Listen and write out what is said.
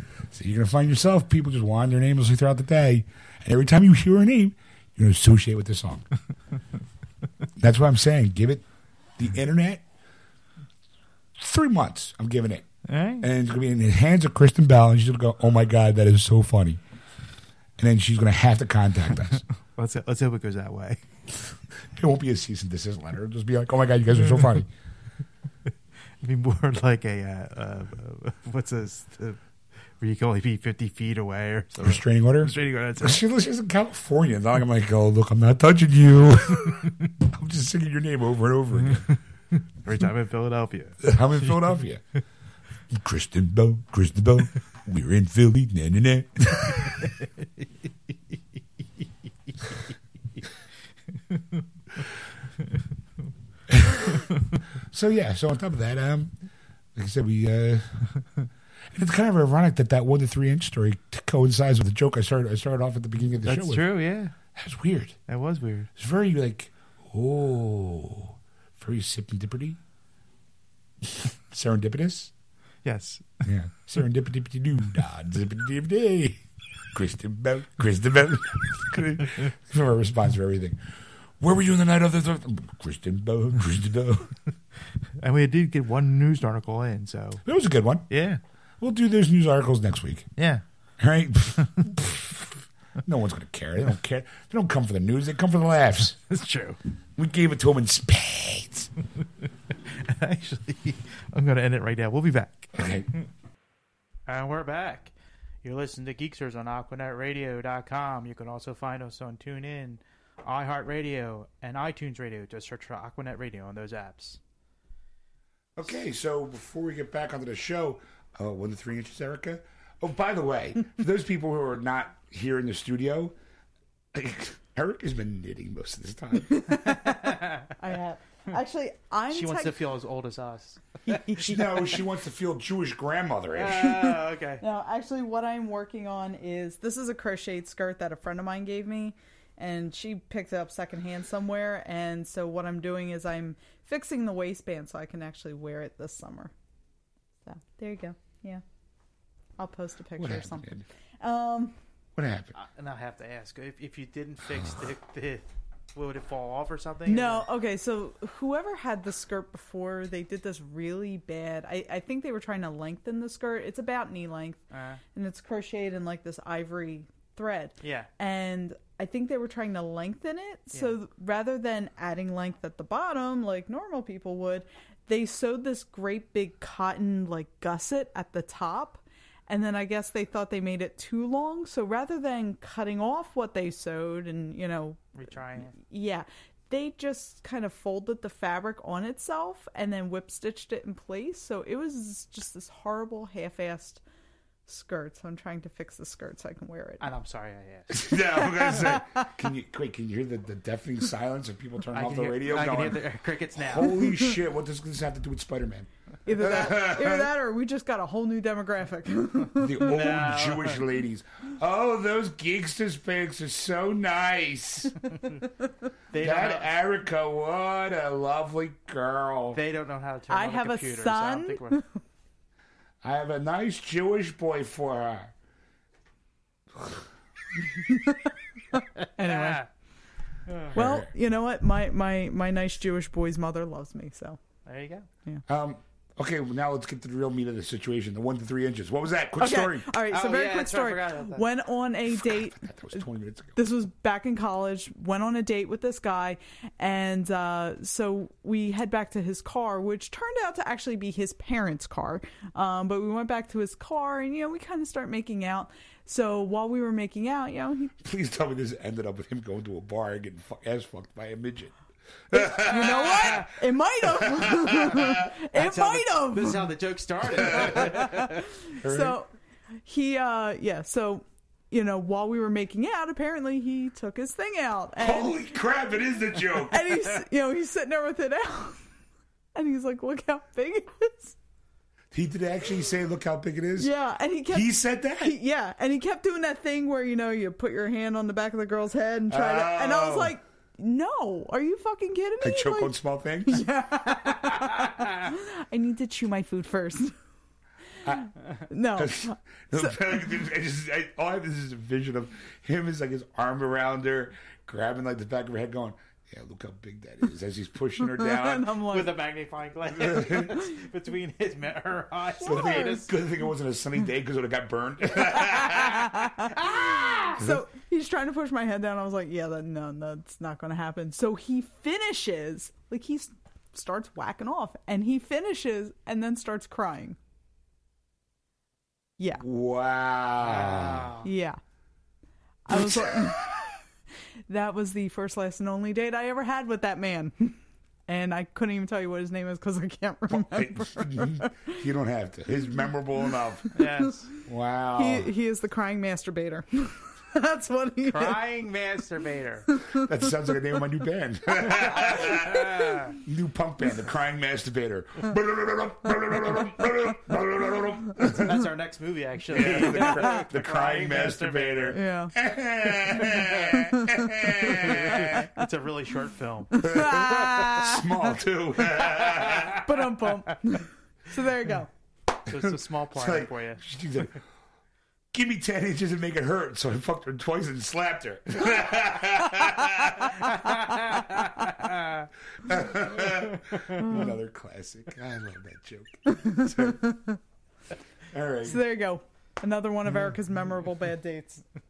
so you're gonna find yourself people just wandering aimlessly throughout the day, and every time you hear a name, you're gonna associate with this song. That's what I'm saying. Give it the internet three months. I'm giving it, All right. and it's gonna be in the hands of Kristen Bell, and she's gonna go, "Oh my god, that is so funny," and then she's gonna have to contact us. Let's let's hope it goes that way. it won't be a cease and desist letter. It'll just be like, "Oh my god, you guys are so funny." It'd be more like a uh, uh, uh, what's this? The, where you can only be fifty feet away or something. Restraining order. Restraining order. That's She lives she's in California. It's Not like I'm like, oh, look, I'm not touching you. I'm just singing your name over and over again. it. Every time in Philadelphia. I'm in Philadelphia. Kristen Bell, Kristen Bell, we're in Philly. Na, na, na. So yeah. So on top of that, um, like I said, we. Uh, and it's kind of ironic that that one to three inch story t- coincides with the joke I started. I started off at the beginning of the show. That's with. true. Yeah, That's weird. that was weird. It's very like, oh, very serendipity, serendipitous. Yes. Yeah, serendipity doo da zippity day. Kristen Bell, Kristen Bell. Remember response for everything. Where were you in the night of the th- Kristen Bell, Kristen Bell? And we did get one news article in, so That was a good one. yeah, We'll do those news articles next week. yeah. All right. no one's gonna care. They don't care. They don't come for the news. They come for the laughs. That's true. We gave it to them in spades. Actually, I'm going to end it right now. We'll be back. Okay. And we're back. You're listening to Geeksters on AquanetRadio.com. You can also find us on TuneIn, iHeartRadio, and iTunes Radio. Just search for Aquanet Radio on those apps. Okay, so before we get back onto the show, uh, one to three inches, Erica. Oh, by the way, for those people who are not here in the studio, Eric has been knitting most of this time. I have. Actually, I'm. She wants tech- to feel as old as us. She- no, she wants to feel Jewish grandmother-ish. Oh, okay. No, actually, what I'm working on is this is a crocheted skirt that a friend of mine gave me, and she picked it up secondhand somewhere. And so, what I'm doing is I'm fixing the waistband so I can actually wear it this summer. So, there you go. Yeah. I'll post a What picture or happened? something. Ed? Um, What happened? And I have to ask if, if you didn't fix the, the would it fall off or something? no, okay, so whoever had the skirt before, they did this really bad. I, I think they were trying to lengthen the skirt. It's about knee length, Uh, and it's crocheted in like this ivory thread. yeah. and I think they were trying to lengthen it. So th- rather than adding length at the bottom like normal people would, they sewed this great big cotton like gusset at the top. And then I guess they thought they made it too long. So rather than cutting off what they sewed and, you know, Retrying it. yeah, they just kind of folded the fabric on itself and then whip stitched it in place. So it was just this horrible half-assed skirt. So I'm trying to fix the skirt so I can wear it. And I'm sorry I asked. yeah, I'm gonna say. Can you wait? Can you hear the, the deafening silence of people turning I off the can hear, radio? I can hear going, the crickets now. Oh, Holy shit! What does this have to do with Spider-Man? Either that, either that, or we just got a whole new demographic. The old Jewish ladies. Oh, those geeksters pigs are so nice. they, don't That know, Erica, what a lovely girl. they don't know how to turn I on have the a computer. So I son. don't think we're, I have a nice Jewish boy for her. anyway, Ah, well, you know what? My my my nice Jewish boy's mother loves me, so there you go. Um, okay, well, now let's get to the real meat of the situation. The one to three inches. What was that? Quick okay. story. All right, so Oh, very yeah, quick that's right, I story. forgot about that. Went on a date. That was 20 minutes ago. This was back in college. Went on a date with this guy, and uh, so we head back to his car, which turned out to actually be his parents' car. Um, but we went back to his car, and you know we kind of start making out. So while we were making out, you know, he Please tell me this ended up with him going to a bar and getting fu- ass fucked by a midget. you know what? It might have. it That's how might the- have. This is how the joke started. So he uh yeah, so you know, while we were making out, apparently he took his thing out and Holy crap, it is the joke. and he's you know, he's sitting there with it out. And he's like, "Look how big it is." he did actually say, look how big it is. Yeah, and he kept He said that. he- yeah, and he kept doing that thing where you know, you put your hand on the back of the girl's head and try to and I was Oh. like, "No, are you fucking kidding I me?" choke Like, on small things. I need to chew my food first. no. I just, I, all I have is this vision of him is like his arm around her, grabbing like the back of her head, going, "Yeah, look how big that is." As he's pushing her And down. I'm like, with a magnifying glass between his her eyes and Sure. penis. Good thing it wasn't a sunny day because it would have got burned. So he's trying to push my head down. I was like, yeah, that, no, that's not going to happen. So he finishes, like he s- starts whacking off, and he finishes and then starts crying. Yeah, wow. yeah. I was like, that was the first, last, and only date I ever had with that man. And I couldn't even tell you what his name is because I can't remember. you don't have to. He's memorable enough. Yes. Wow. He, he is the crying masturbator. That's what he Crying masturbator. That sounds like the name of my new band. new punk band, The Crying Masturbator. That's our next movie, actually. the, Crying Masturbator. Yeah. It's a really short film. Small, too. But um bump. So there you go. So it's a small It's platter like- for you. she's like, Give me 10 inches and make it hurt. So I fucked her twice and slapped her. Another classic. I love that joke. all right. So there you go. Another one of Erica's memorable bad dates.